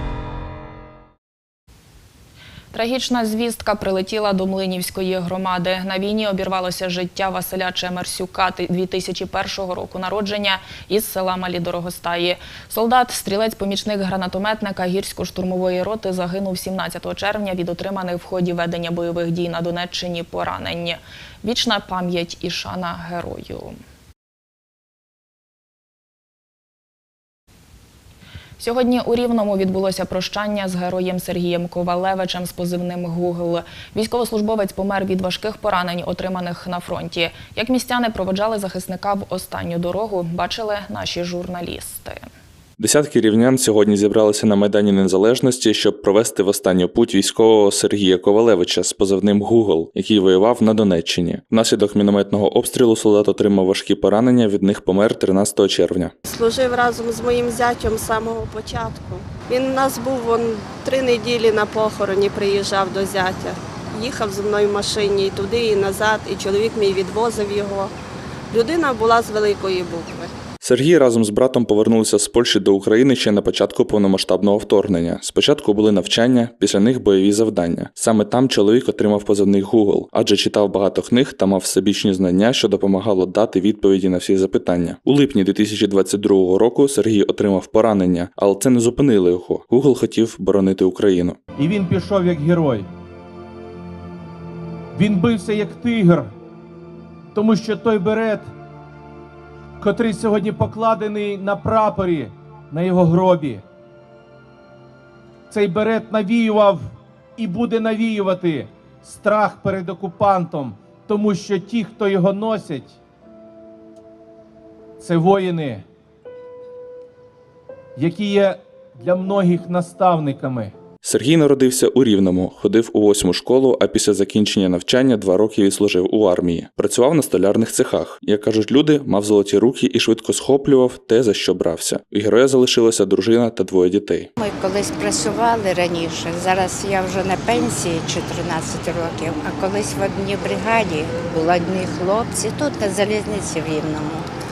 Трагічна звістка прилетіла до Млинівської громади. На війні обірвалося життя Василя Чемерсюка 2001 року народження із села Малі Дорогостаї. Солдат, стрілець-помічник гранатометника гірсько-штурмової роти загинув 17 червня від отриманих в ході ведення бойових дій на Донеччині поранень. Вічна пам'ять і шана герою. Сьогодні у Рівному відбулося прощання з героєм Сергієм Ковалевичем з позивним «Гугл». Військовослужбовець помер від важких поранень, отриманих на фронті. Як містяни проводжали захисника в останню дорогу, бачили наші журналісти. Десятки рівнян сьогодні зібралися на Майдані Незалежності, щоб провести в останню путь військового Сергія Ковалевича з позивним Гугл, який воював на Донеччині. Внаслідок мінометного обстрілу солдат отримав важкі поранення. Від них помер 13 червня. Служив разом з моїм зятем з самого початку. Він у нас був вон, три неділі на похороні, приїжджав до зятя. Їхав зі мною в машині і туди, і назад, і чоловік мій відвозив його. Людина була з великої букви. Сергій разом з братом повернулися з Польщі до України ще на початку повномасштабного вторгнення. Спочатку були навчання, після них бойові завдання. Саме там чоловік отримав позивний Google, адже читав багато книг та мав всебічні знання, що допомагало дати відповіді на всі запитання. У липні 2022 року Сергій отримав поранення, але це не зупинило його. Google хотів боронити Україну. І він пішов як герой. Він бився як тигр, тому що той берет, котрий сьогодні покладений на прапорі на його гробі, цей берет навіював і буде навіювати страх перед окупантом, тому що ті, хто його носять, це воїни, які є для многих наставниками. Сергій народився у Рівному, ходив у восьму школу, а після закінчення навчання два роки відслужив у армії. Працював на столярних цехах. Як кажуть люди, мав золоті руки і швидко схоплював те, за що брався. У героя залишилася дружина та двоє дітей. Ми колись працювали раніше. Зараз я вже на пенсії 14 років, а колись в одній бригаді були одні хлопці тут на залізниці в Рівному.